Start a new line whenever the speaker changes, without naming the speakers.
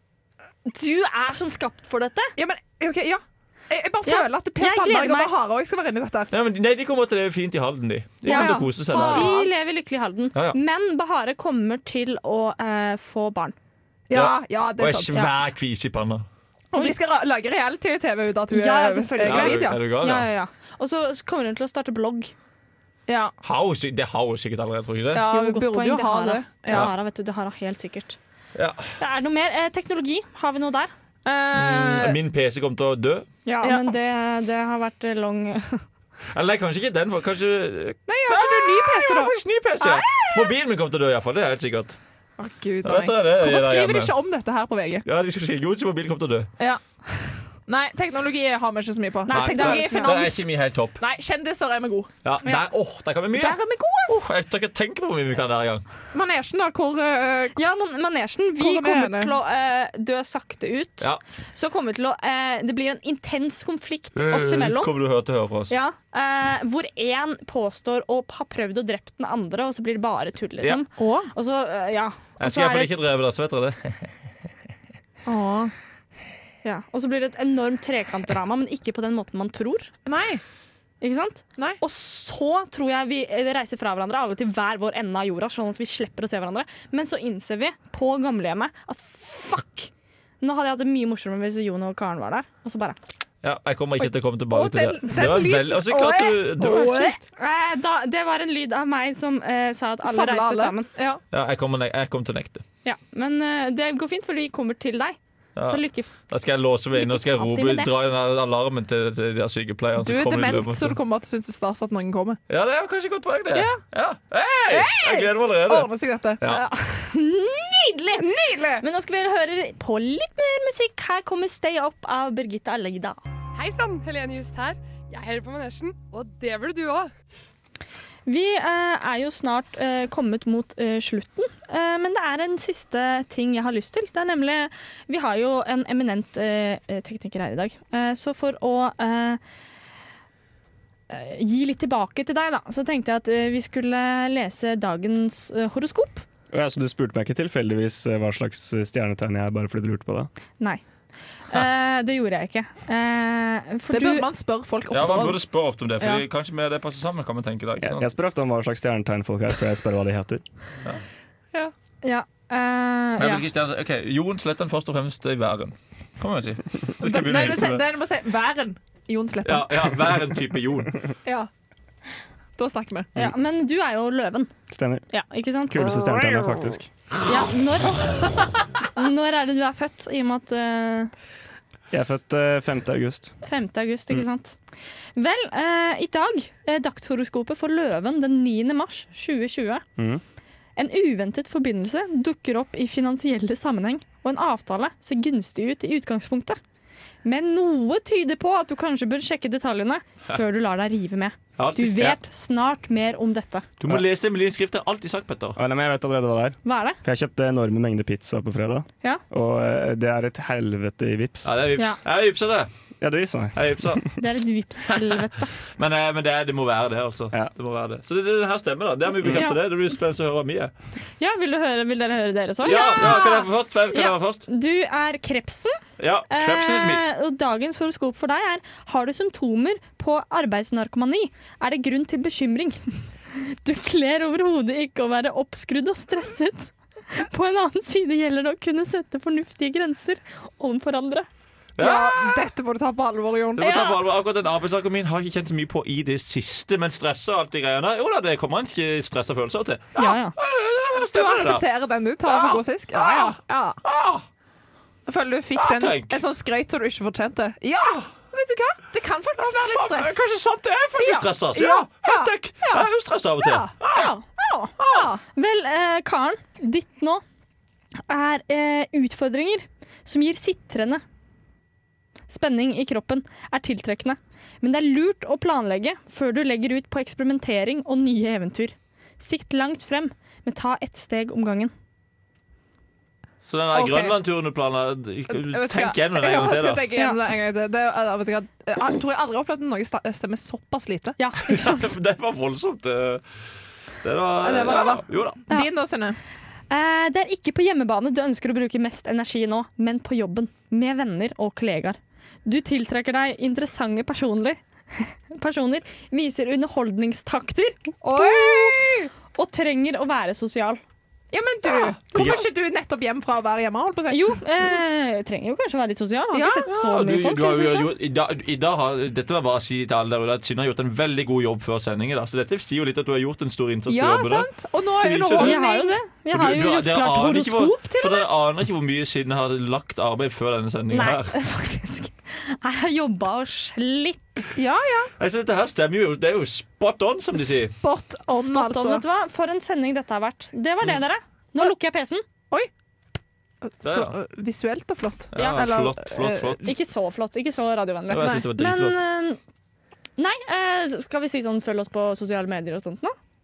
Du er som skapt for dette.
Ja, men, ok, ja. Jeg, jeg bare
Ja.
føler at Per
Jeg gleder
Sandberg og
meg.
Bahare òg skal være inne i dette. her.
Nei, men, de- nei, de kommer til å leve fint i Halden, de. De kommer til å kose seg der.
De lever lykkelig i Halden.
Ja, ja.
Men Bahare kommer til å eh, få barn.
Ja, ja,
og
det
er
er sant. Ja.
svær kvise i panna.
Og de skal ra- lage reality-TV ut av at hun
Ja, ja,
er-
selvfølgelig.
er gravid. Ja.
Er du
Ja,
gal, ja?
ja, ja. Og så kommer hun til å starte blogg.
Ja.
Har hun sik- det har hun sikkert allerede, tror du ikke det?
Ja,
Jo,
hun
godt
burde
poeng.
jo
Det
ha
har hun.
det.
Det har hun, vet du. Det har hun helt sikkert.
Ja.
Det er noe mer. Eh, teknologi, har vi noe der?
Eh,
Min PC kommer til å dø.
Ja,
Ja.
men det, det har vært eh, lang
Eller nei, kanskje ikke den, for kanskje Nei,
Nei, har ikke du ny PC,
jeg
da?
har faktisk ny PC. Mobilen min kommer til å dø, iallfall. Det er helt sikkert.
Å, Gud,
Ja,
nei.
dette er det jeg
Hvorfor
gjør
skriver de
hjemme.
ikke om dette her på VG?
Ja, de skal skrive Jonas' mobil kommer til å dø.
Nei, teknologi har vi ikke så mye på.
Nei,
teknologi,
der, der er
finans.
ikke vi helt topp.
Nei, kjendiser er vi gode.
Ja, der, åh, der kan vi mye.
Der er vi gode, ass!
Åh, jeg tør ikke tenke på hvor mye vi kan der engang.
Manesjen, da, hvor eh,
Ja, man manesjen. Vi
Hvor er
kommer
det?
til å eh, dø sakte ut.
Ja.
Så kommer vi til å eh, Det blir en intens konflikt
Eh,
oss imellom.
Kommer du å høre til å høre fra oss.
Ja, eh, hvor én påstår å ha prøvd å drept den andre, og så blir det bare tull, liksom. Og så, eh, ja. Og
Jeg
så er
skal iallfall
det
ikke dreve det, så vet dere det.
Åh.
et- ja. Og så blir det et enormt trekantdrama, men ikke på den måten man tror.
Nei.
Ikke sant?
Nei.
Og så tror jeg vi eh, reiser fra hverandre, alle til hver vår ende av jorda, sånn at vi slipper å se hverandre. Men så innser vi på gamlehjemmet at fuck! Nå hadde jeg hatt det mye morsommere hvis Jon og Karen var der. Og så bare
Ja, jeg kommer ikke til å komme tilbake
Åh,
til
den-
det.
den
Det var
lyden.
vel, altså, ikke at du, det var helt sykt.
eh, da, Det var en lyd av meg som eh, sa at alle
Samla
reiste
alle.
sammen.
Ja.
Ja, jeg kommer, ne- jeg kommer til å nekte.
Ja, men eh, det går fint, for de kommer til deg.
Ja.
Så lykke f-
Da skal jeg låse meg inne og skal jeg
Alltid
rope,
med det.
dra inn alarmen til, til de der sykepleierne.
Du
som
er
kommer i
dement,
løpet av-
så du kommer til å synes det er stas at noen kommer.
Ja, det er jo kanskje et godt poeng, det.
Ja.
Hei! Jeg gleder meg allerede.
Ordner seg dette.
Ja.
Nydelig! Men nå skal vi høre på litt mer musikk. Her kommer Stay Up av Birgitte Allegda.
Hei sann, Helene Just her. Jeg hører på Manesjen, og det burde du òg.
Vi eh, er jo snart eh, kommet mot eh, slutten, eh, men det er en siste ting jeg har lyst til. Det er nemlig Vi har jo en eminent eh, tekniker her i dag, eh, så for å eh, eh, Gi litt tilbake til deg, da. Så tenkte jeg at eh, vi skulle lese dagens eh, horoskop.
Ja, så du spurte meg ikke tilfeldigvis eh, hva slags stjernetegn jeg er, bare fordi du lurte på det?
Nei. Eh, det gjorde jeg ikke. Eh, for
Det burde
du
man spørre folk
Ja,
ofte
Man
om.
burde spørre ofte om det, for
Ja.
kanskje med det passer sammen. kan man tenke i dag.
Jeg,
ikke sant?
jeg spør ofte om hva slags stjernetegn folk er, for jeg spør hva de heter.
Ja. eh,
Men
ja.
hvilke stjerner- ok, Jon Slettan først og fremst i væren. Kan man jo si. Det skal jeg begynne å
Nei, du må
hilse
si,
med.
nei, du må si væren. Jon
Ja,
Sleppa.
ja, væren-type Jon.
Ja. Da snakker vi.
ja, men du er jo løven.
Stemmer.
Ja, ikke sant?
Kuleste stjernetegnet, faktisk.
Ja, når, når er det du er født? I og med at eh,
Jeg er født eh, 5. august.
5. august,
Mm.
ikke sant? Vel, eh, i dag, eh, dagshoroskopet for løven den 9. mars 2020.
Mm.
Mhm.
En uventet forbindelse dukker opp i finansielle sammenheng, og en avtale ser gunstig ut i utgangspunktet. Men noe tyder på at du kanskje bør sjekke detaljene før du lar deg rive med.
Jeg har
Du
alltid-
vet snart mer om dette.
Du må lese Emilies skrift. Det har jeg alltid sagt, Petter.
Ja, nei, men jeg vet allerede hva det er.
Hva er det?
For jeg kjøpte enorme mengder pizza på fredag,
Ja.
og eh, det er et helvete i vips.
Ja, det er vips.
Ja.
Jeg vipser det.
Ja, du vipsa meg.
Jeg vipser.
Det er et vips-helvete.
Men, eh, men det, det må være det, altså. Det må være det. Så det, det, det her stemmer, da. Det har vi bekreftet.
Ja.
Det Det blir spennende å høre hva mi er.
Ja, vil, du høre, vil dere høre deres òg?
Ja, ja, kan jeg få først? Kan jeg
Ja.
være først?
Du er krepsen.
Ja. Krepsen is me.
Eh, og dagens horoskop for deg er Har du symptomer på arbeidsnarkomani? Er det grunn til bekymring? Du kler overhodet ikke å være oppskrudd og stresset. På en annen side gjelder det å kunne sette fornuftige grenser overfor andre.
Ja,
dette må du ta på alvor, Jon.
Det må ta på alvor. Akkurat den arbeidssaken min har jeg ikke kjent så mye på i det siste, men stressa og alt de greiene. Jo da, det kommer han ikke stressa følelser til.
Ja, ja.
Du
stemmer det da. Ah,
aksepterer den du tar for god fisk? Ja, ja. ja. Jeg føler du fikk
Ja,
den,
tenk.
en sånn skrøyt som du ikke fortjente. Ja! Vet du hva? Det kan faktisk være litt stress.
Kanskje sant det er faktisk stress, altså. Ja, ja, takk. Jeg er jo stressa av og til.
Ja. Ja. Vel, eh, Karen, ditt nå er eh, utfordringer som gir sitrende spenning i kroppen, er tiltrekkende. Men det er lurt å planlegge før du legger ut på eksperimentering og nye eventyr. Sikt langt frem, men ta ett steg om gangen.
Så den der
Ok.
Grønland-turen du planla,
Jeg vet
tenk
ikke.
gjennom det en gang
Ja,
til,
jeg skal
da.
tenke gjennom det en gang til. Det er- jeg vet ikke hva- Jeg tror jeg aldri har opplevd at noe sta- stemmer såpass lite.
Ja,
Det var voldsomt. Det, det var,
Det var
ja,
ræva.
Jo da.
Din da, Synne?
Eh, det er ikke på hjemmebane du ønsker å bruke mest energi nå, men på jobben, med venner og kollegaer. Du tiltrekker deg interessante personer, personer viser underholdningstakter Boom! og trenger å være sosial.
Ja, men du, hvorfor er ikke du nettopp hjem fra å være hjemme? Holdt på å si?
Jo, eh, trenger jo kanskje å være litt sosial. Har
Ja,
ikke sett så
Ja,
mye
du,
folk.
du har,
i det
jo
siste.
gjort- i dag, i dag har, dette må jeg bare si til alle der ute at Synne har gjort en veldig god jobb før sendingen. Da. Så dette sier jo litt at du har gjort en stor innsats. på
Ja,
jobben, da.
sant? Og nå er
Det
jo
viser det.
Jeg har jo det. Jeg
For
har
du-
jo
du-
gjort
dere
klart
aner ikke hvor-
horoskop til
For
og med.
dere aner ikke hvor mye Synne har lagt arbeid før denne sendingen
Nei,
her.
faktisk. Jeg har jobba og slitt.
Ja, ja.
Altså, dette her stemmer jo. Det er jo spot on, som de sier.
Spot on,
Spot on,
altså.
vet du hva? For en sending dette har vært. Det var
Mm.
det, dere. Nå lukker jeg PC-en.
Der,
Så
ja.
øh, visuelt og flott.
Ja,
Eller,
flott, flott,
øh,
flott.
Ikke så flott, ikke så radiovennlig.
Ja, jeg synes det var
Men eh, Nei, eh, skal vi si sånn følg oss på sosiale medier og sånt nå?